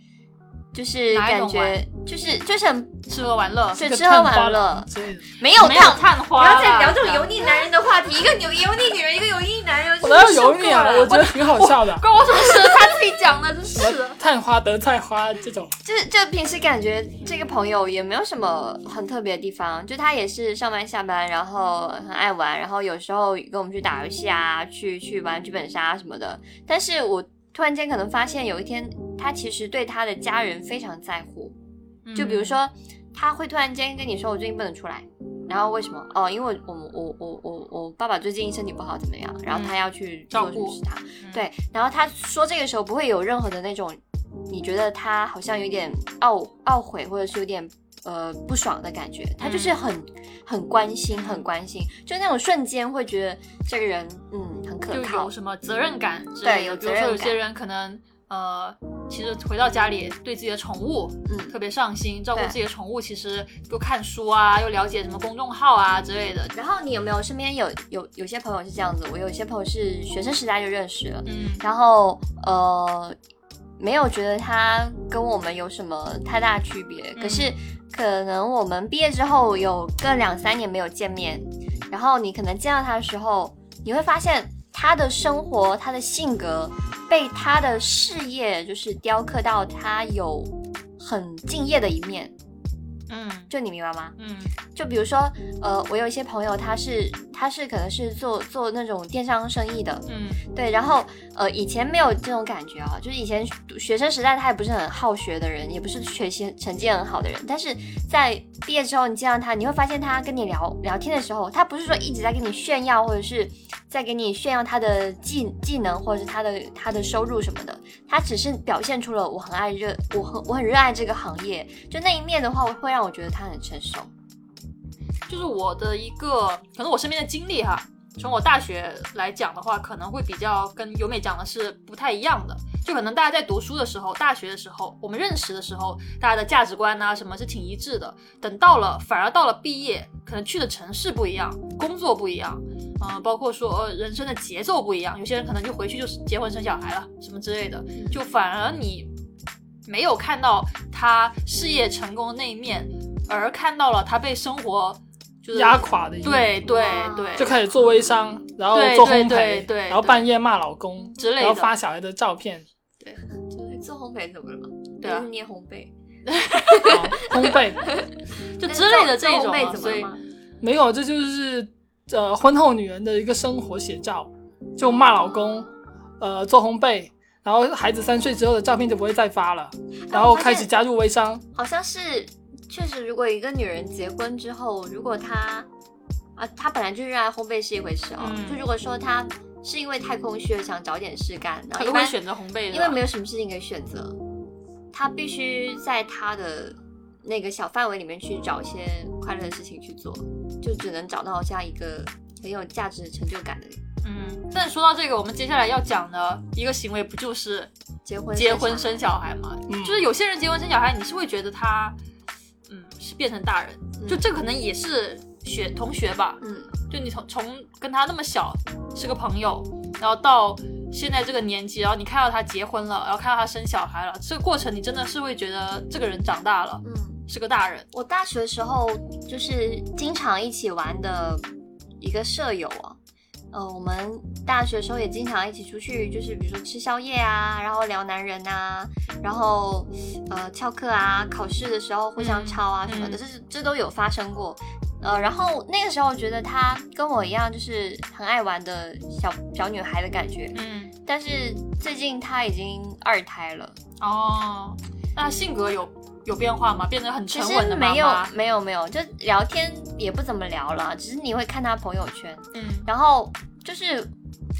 就是哪一感种觉就是就是很吃喝玩乐，对这个吃喝探玩花乐郎之类的。没有没有烫。探不花啦，要再聊这种油腻男人的话题，一个油油腻女人，一个油腻男人，我哪有油腻啊？我觉得挺好笑的。关我什么事？他自己讲的，真是的。探花得菜花这种，就是就平时感觉这个朋友也没有什么很特别的地方，就他也是上班下班，然后很爱玩，然后有时候跟我们去打游戏啊，去去玩剧本杀啊什么的。但是我突然间可能发现，有一天他其实对他的家人非常在乎，嗯就比如说，他会突然间跟你说：“我最近不能出来。”然后为什么？哦，因为我我我我我我爸爸最近身体不好，怎么样？然后他要嗯去照做什么顾嗯事他对，然后他说这个时候不会有任何的那种，你觉得他好像有点懊懊悔，或者是有点呃不爽的感觉。嗯他就是很、很关心，很关心，就那种瞬间会觉得这个人嗯很可就靠有。什么责任感之对类有的。比责如任说有感些人可能呃，其实回到家里对自己的宠物嗯特别上心，照顾对自己的宠物，其实又看书啊，又了解什么公众号啊之类的。然后你有没有身边有有有些朋友是这样子？我有一些朋友是学生时代就认识了，嗯，然后呃，没有觉得他跟我们有什么太大区别，可是可能我们毕业之后有个两三年没有见面，然后你可能见到他的时候，你会发现他的生活、他的性格被他的事业就是雕刻到他有很敬业的一面，嗯就你明白吗？嗯就比如说，呃，我有一些朋友，他是他是可能是做做那种电商生意的，嗯对，然后呃，以前没有这种感觉啊，就是以前读学生时代他也不是很好学的人，也不是学习成绩很好的人，但是在毕业之后你见到他，你会发现他跟你聊聊天的时候，他不是说一直在跟你炫耀，或者是在给你炫耀他的技技能，或者是他的他的收入什么的，他只是表现出了我很爱热，我很我很热爱这个行业，就那一面的话，会让我觉得他很成熟。就是我的一个，可能我身边的经历哈，从我大学来讲的话，可能会比较跟由美讲的是不太一样的。就可能大家在读书的时候，大学的时候，我们认识的时候，大家的价值观啊什么是挺一致的。等到了，反而到了毕业，可能去的城市不一样，工作不一样，嗯、包括说、呃人生的节奏不一样。有些人可能就回去就是结婚生小孩了，什么之类的，就反而你没有看到他事业成功的那一面，而看到了他被生活就是压垮的一面对对哇对，就开始做微商，然后对做对烘焙，对对然后半夜骂老公之类的然后发小孩的照片，就是做烘焙怎么了嘛？对啊就是捏烘焙，啊烘焙 就之类的做这一做种烘焙啊，怎么所了以嘛？没有，这就是呃婚后女人的一个生活写照，就骂老公，呃做烘焙，然后孩子三岁之后的照片就不会再发了，啊然后开始加入微商，好像是，确实，如果一个女人结婚之后，如果她啊，她本来就热爱烘焙是一回事哦。嗯就如果说她是因为太空虚了，想找点事干，然他后一都会般选择烘焙的，因为没有什么事情可以选择，她必须在她的那个小范围里面去找一些快乐的事情去做，就只能找到这样一个很有价值、成就感的嗯。但说到这个，我们接下来要讲的一个行为，不就是结婚结婚生生小孩嘛，嗯就是有些人结婚生小孩，你是会觉得他，嗯，是变成大人，嗯就这可能也是学同学吧，小孩嗯，就你从从跟他那么小是个朋友，然后到现在这个年纪，然后你看到他结婚了，然后看到他生小孩了，这个过程你真的是会觉得这个人长大了，嗯。是个大人，我大学时候就是经常一起玩的一个舍友啊，呃，我们大学时候也经常一起出去，就是比如说吃宵夜啊，然后聊男人啊，然后呃翘课啊，考试的时候互相抄啊嗯什么的，嗯这是这都有发生过。呃，然后那个时候我觉得她跟我一样，就是很爱玩的小小女孩的感觉，嗯，但是最近她已经二胎了。哦，那他性格有有变化吗？变得很其沉实稳的妈没有妈，没有没有，就聊天也不怎么聊了，只是你会看他朋友圈，嗯然后就是